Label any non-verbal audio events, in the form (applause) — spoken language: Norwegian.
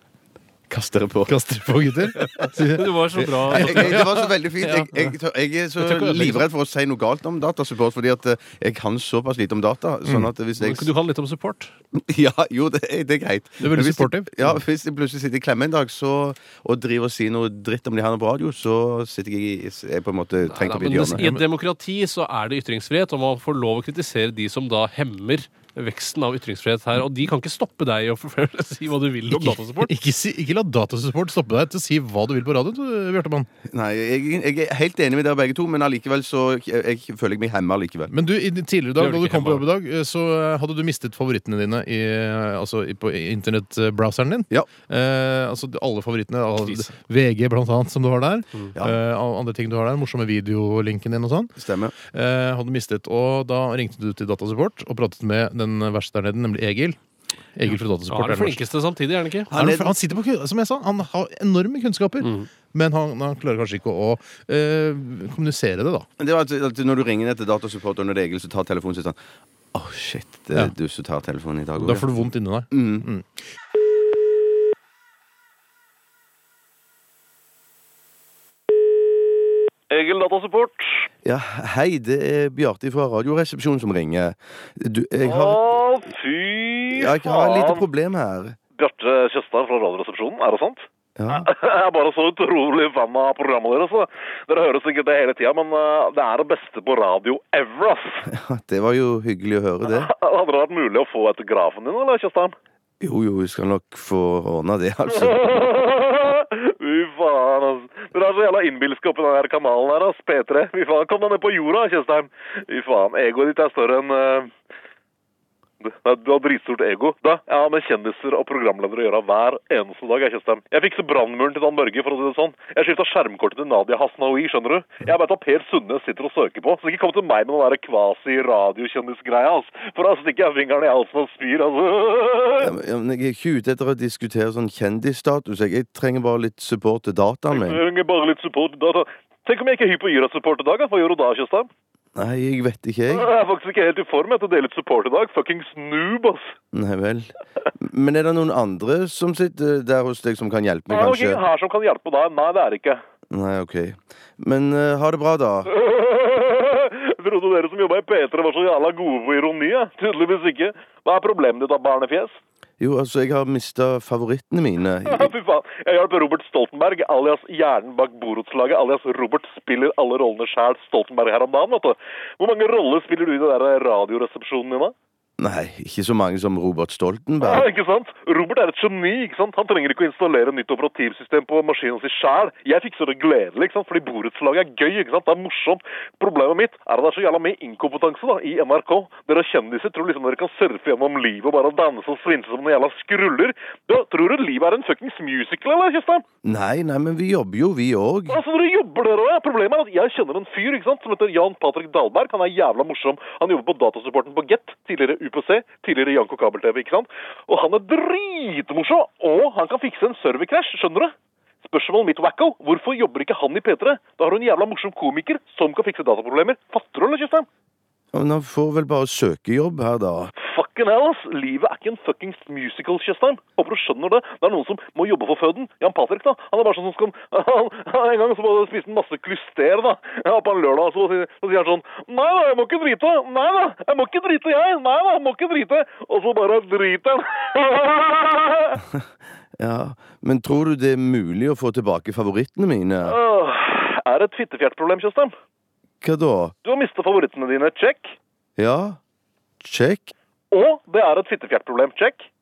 Kast dere på. Kaster dere på, gutter? (laughs) Det var så bra. Nei, Morten. jeg, jeg, det var så veldig fint. Jeg, jeg, jeg, er så Jeg tror ikke det er liksom- livredd for å si noe galt om datasupport, fordi at eh, jeg kan såpass lite om data. Mm. Sånn at hvis jeg Kan du ha litt om support? (laughs) Ja, jo, det, er- det er greit. er veldig Men hvis jeg- supportive. Ja, Hvis jeg plutselig sitter i klemme en dag så, og driver og sier noe dritt om de her på radio, så sitter jeg i jeg er på en måte tenkt Nei, opp i men et I hjørne. et demokrati så er det ytringsfrihet, og man får lov å kritisere de som da hemmer veksten av ytringsfrihet her. Og de kan ikke stoppe deg i å (laughs) forfølge- si hva du vil om datasupport. Ikke, si, ikke la Datasupport stoppe deg til å si hva du vil på radioen, du, Bjørtemann. Nei, jeg, jeg er helt enig med dere begge to, men allikevel så jeg, jeg føler jeg meg hemma likevel. Men du, i din tidligere dag, Det gjør da det du ikke kom på jobb i hjemme. dag, eh, så eh, hadde du mistet favorittene dine i, eh, altså, i, på internettbrowseren din. Ja. Eh, altså d- alle favorittene. al- Krise. VG, blant annet, som du har der. Mm. Ja. Eh, og andre ting du har der. Morsomme videolinken din og sånn. Stemmer. Eh, hadde mistet. Og da ringte du til Datasupport og pratet med den verste der nede, nemlig Egil. Egil fra Ja, han Datasupport. er den flinkeste samtidig, er han ikke? Han, Han er- han sitter på, kun- som jeg sa, han har enorme kunnskaper, Mm. men han, han klarer kanskje ikke å, eh, kommunisere det, da. Men Det var at, at Når du ringer ned til datasupport under Egil, så tar telefonen sitt sånn Å, shit. Det er Ja. du som tar telefonen i dag Da òg. får du vondt inni deg. Mm. Egil Datasupport. Ja, hei, det er Bjarte fra Radioresepsjonen som ringer. Du, jeg Å, har, fy ja, jeg har et lite faen. problem her. Bjarte Tjøstheim fra Radioresepsjonen, er det sant? Ja. Jeg er bare så utrolig fan av programmet deres. så Dere hører sikkert det hele tida, men eh, det er det beste på radio ever, ass. ja, (laughs) Det var jo hyggelig å høre det. (laughs) Hadde det vært mulig å få autografen din, eller, Tjøstheim? Jo, jo, vi skal nok få ordna det, altså. (laughs) Fy faen, ass. Dere er så jævla innbilske oppi den her kanalen her, ass. P3. Fy faen, kom deg ned på jorda, Tjøstheim. Fy faen, egoet ditt er større enn eh, Nei, du har dritstort ego. Da, Jeg har med kjendiser og programledere å gjøre hver eneste dag. Jeg, Tjøstheim. jeg fikser brannmuren til Dan Børge, for å si det sånn. Jeg skifta skjermkortet til Nadia Hasnaoui, skjønner du. Jeg veit hva Per Sundnes sitter og søker på, så ikke kom til meg med den der kvasi-radiokjendisgreia, altså. For da stikker jeg fingeren i halsen og spyr, altså. (laughs) Ja, men- ja, men jeg er ikke ute etter å diskutere sånn kjendisstatus. Jeg, jeg trenger bare litt support til dataen Jeg min. trenger bare litt support. Da, da. Tenk om jeg ikke er hypp på Yra-support i dag? da? Hva gjør du da, Tjøstheim? Nei, jeg vet ikke, jeg. Jeg er faktisk ikke helt i form jeg, til å dele ut support i dag. Fucking snoob, ass. Nei vel. Men er det noen andre som sitter der hos deg som kan hjelpe meg, Er det ingen kanskje? her som kan hjelpe deg? Nei, det er det ikke. (laughs) Nei, ok. Men eh, ha det bra, da. Jeg trodde dere som jobba i P3 var så jævla gode på ironi. jeg. Tydeligvis ikke. Hva er problemet ditt, da, barnefjes? (laughs) Jo, altså, jeg har mista favorittene mine. Ja, Fy faen. Jeg hjalp Robert Stoltenberg, alias hjernen bak borettslaget, alias Robert spiller alle rollene sjæl, Stoltenberg her om dagen, vet du. Hvor mange roller spiller du i den der radioresepsjonen din, da? Nei, ikke så mange som Robert Ja, Stoltenberg. (laughs) ikke sant? Robert er et geni. ikke sant? Han trenger ikke å installere nytt operativsystem på maskinen sin sjæl. Jeg fikser det gledelig, ikke sant? fordi borettslaget er gøy. ikke sant? Det er morsomt. Problemet mitt er at det er så jævla mye inkompetanse da, i NRK. Dere kjendiser tror liksom dere kan surfe gjennom livet og bare danse og svinse som noen jævla skruller. Du, tror du livet er en fuckings musical, eller, Kjøstheim? Nei, nei, men vi jobber jo, vi òg. Altså, dere jobber dere også, ja. Problemet er at jeg kjenner en fyr ikke sant, som heter Jan Patrick Dahlberg. Han er jævla morsom. Han jobber på datasupporten på Get, tidligere UPC, tidligere Janko Kabel-TV. ikke sant? Og han er dritmorsom! Og han kan fikse en serverkrasj, skjønner du? Spørsmålet mitt, Wacko, hvorfor jobber ikke han i P3? Da har du en jævla morsom komiker som kan fikse dataproblemer. Fatter du, eller, Kjøstheim? Men han får vel bare søkejobb her, da. Fucking hell, ass! Livet er ikke en fuckings musical, Tjøstheim. Håper du skjønner det. Det er noen som må jobbe for føden. Jan Patrick, da. Han er bare sånn som skal (laughs) han, han, En gang så bare spiste han masse klyster, da. Ja, på en lørdag, så, sier- så sier han sånn Nei da, jeg må ikke drite. Nei da, jeg må ikke drite, jeg. Nei da, jeg må ikke drite. Og så bare driter han. (laughs) Ja, Men tror du det er mulig å få tilbake favorittene mine? Åh, er det et fittefjertproblem, Tjøstheim? Hva da? Du har mistet favorittene dine. Check. Ja? Check? Og det er et fittefjertproblem. Check.